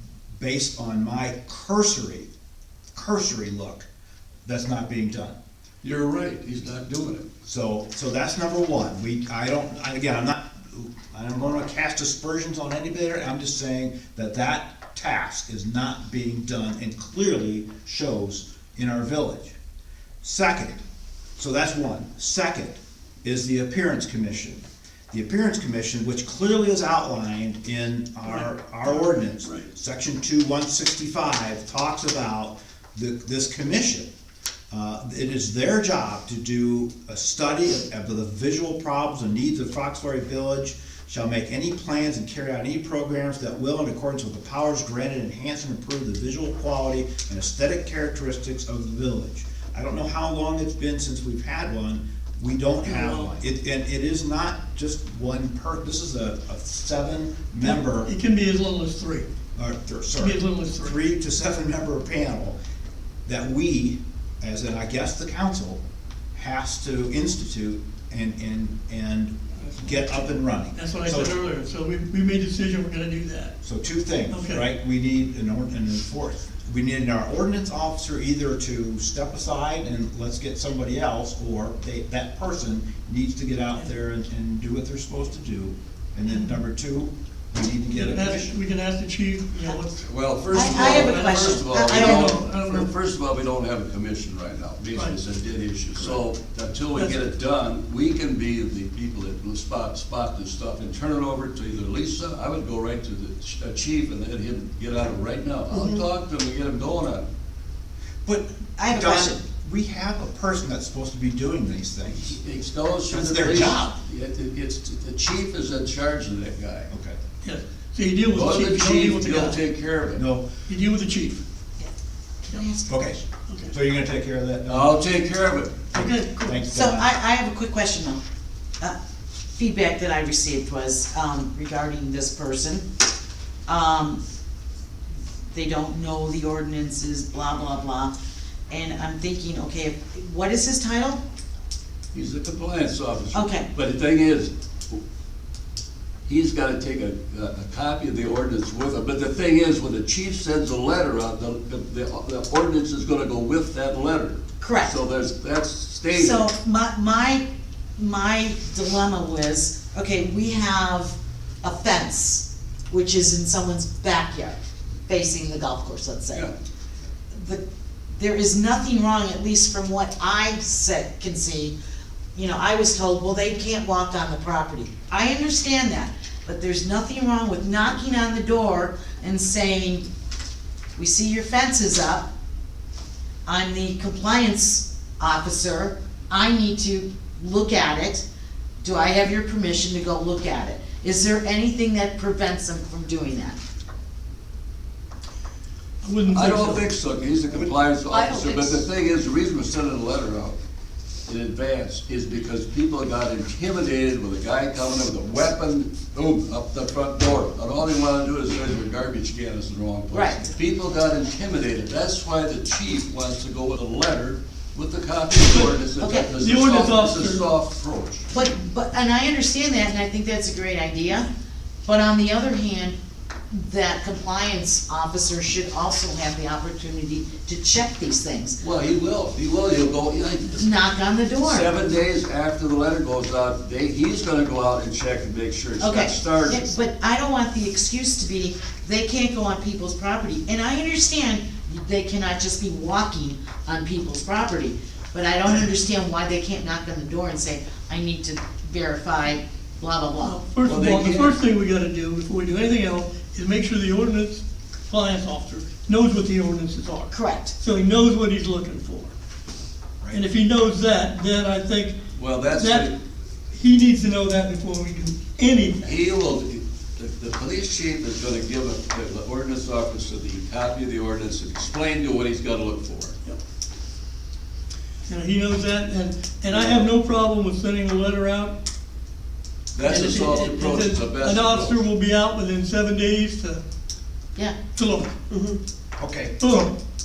based on my cursory, cursory look, that's not being done. You're right, he's not doing it. So, so that's number one, we, I don't, I- again, I'm not, I'm gonna cast aspersions on anybody, I'm just saying that that task is not being done and clearly shows in our village. Second, so that's one. Second is the appearance commission. The appearance commission, which clearly is outlined in our, our ordinance. Right. Section two, one sixty-five talks about the, this commission. Uh, it is their job to do a study of of the visual problems and needs of Foxbury Village, shall make any plans and carry out any programs that will, in accordance with the powers granted, enhance and improve the visual quality and aesthetic characteristics of the village. I don't know how long it's been since we've had one, we don't have one. It, and it is not just one per, this is a, a seven-member It can be as little as three. or, th- sorry, be as little as three. three to seven member panel that we, as in, I guess, the council, has to institute and, and, and get up and running. That's what I So- said earlier. So we, we made a decision, we're gonna do that. So two things, Okay. right? We need an ord, an enforce, we need our ordinance officer either to step aside and let's get somebody else, or they, that person needs to get out there and, and do what they're supposed to do. And then Mm-hmm. number two, we need to We get a can ask, commission. we can ask the chief, you know, what's, Well, first of all. I- I have a First of question. all, I- we I don't know. I don't, don't know. fir- first of all, we don't have a commission right now, Right. because it's a dead issue. So until we get it done, we can be the people that will spot, spot this stuff and turn it over to either Lisa, I would go right to the ch- uh, chief and let him get out of it right now. Mm-hmm. I'll talk to him and get him going on it. But, I have a Don, question. we have a person that's supposed to be doing these things. It goes through That's the their police. job. It- it- it's, the chief is in charge of that guy. Okay. yes. So you deal with Go the to the chief, you don't deal chief, with the he'll guy. take care of it. No, You deal with the chief. Can I ask? okay, Okay. so you're gonna take care of that? Don? I'll take care of it. Okay, cool. Thanks, So Don. I, I have a quick question though. Uh, Feedback that I received was um, regarding this person. Um, They don't know the ordinances, blah, blah, blah. And I'm thinking, okay, what is his title? He's the compliance officer. Okay. But the thing is, he's gotta take a, a a copy of the ordinance with him, but the thing is, when the chief sends a letter out, the, the, the ordinance is gonna go with that letter. Correct. So there's, that's stated. So my, my, my dilemma was, okay, we have a fence, which is in someone's backyard, facing the golf course, let's say. Yeah. the, there is nothing wrong, at least from what I said, can see. You know, I was told, well, they can't walk on the property. I understand that, but there's nothing wrong with knocking on the door and saying, we see your fence is up. I'm the compliance officer, I need to look at it. Do I have your permission to go look at it? Is there anything that prevents them from doing that? I wouldn't I think don't so. think so, he's a compliance I don't officer, think but the so. thing is, the reason we're sending a letter out in advance is because people got intimidated with a guy coming in with a weapon, boom, up the front door, and all they wanna do is raise their garbage can is in the wrong place. Right. People got intimidated, that's why the chief wants to go with a letter with the copy of the ordinance. It's a- Okay. it's a The ordinance soft- It's a officer- soft approach. But, but, and I understand that, and I think that's a great idea, but on the other hand, that compliance officer should also have the opportunity to check these things. Well, he will, he will, he'll go, yeah, Knock on the door. Seven days after the letter goes out, they, he's gonna go out and check and make sure it's Okay, not started. Yeah, But I don't want the excuse to be, they can't go on people's property, and I understand they cannot just be walking on people's property, but I don't understand why they can't knock on the door and say, I need to verify, blah, blah, blah. First Well, of they all, the can't- first thing we gotta do before we do anything else is make sure the ordinance compliance officer knows what the ordinances are. Correct. So he knows what he's looking for. And if he knows that, then I think Well, that's, that, he needs to know that before we do anything. he will, the, the police chief is gonna give the the ordinance officer the copy of the ordinance and explain to what he's gotta look for. You know, he knows that, and, and I have no problem with sending a letter out. That's And a it- soft it- approach, it- it's the best An officer approach. will be out within seven days to, Yeah. to look, Okay, Mm-hmm. boom,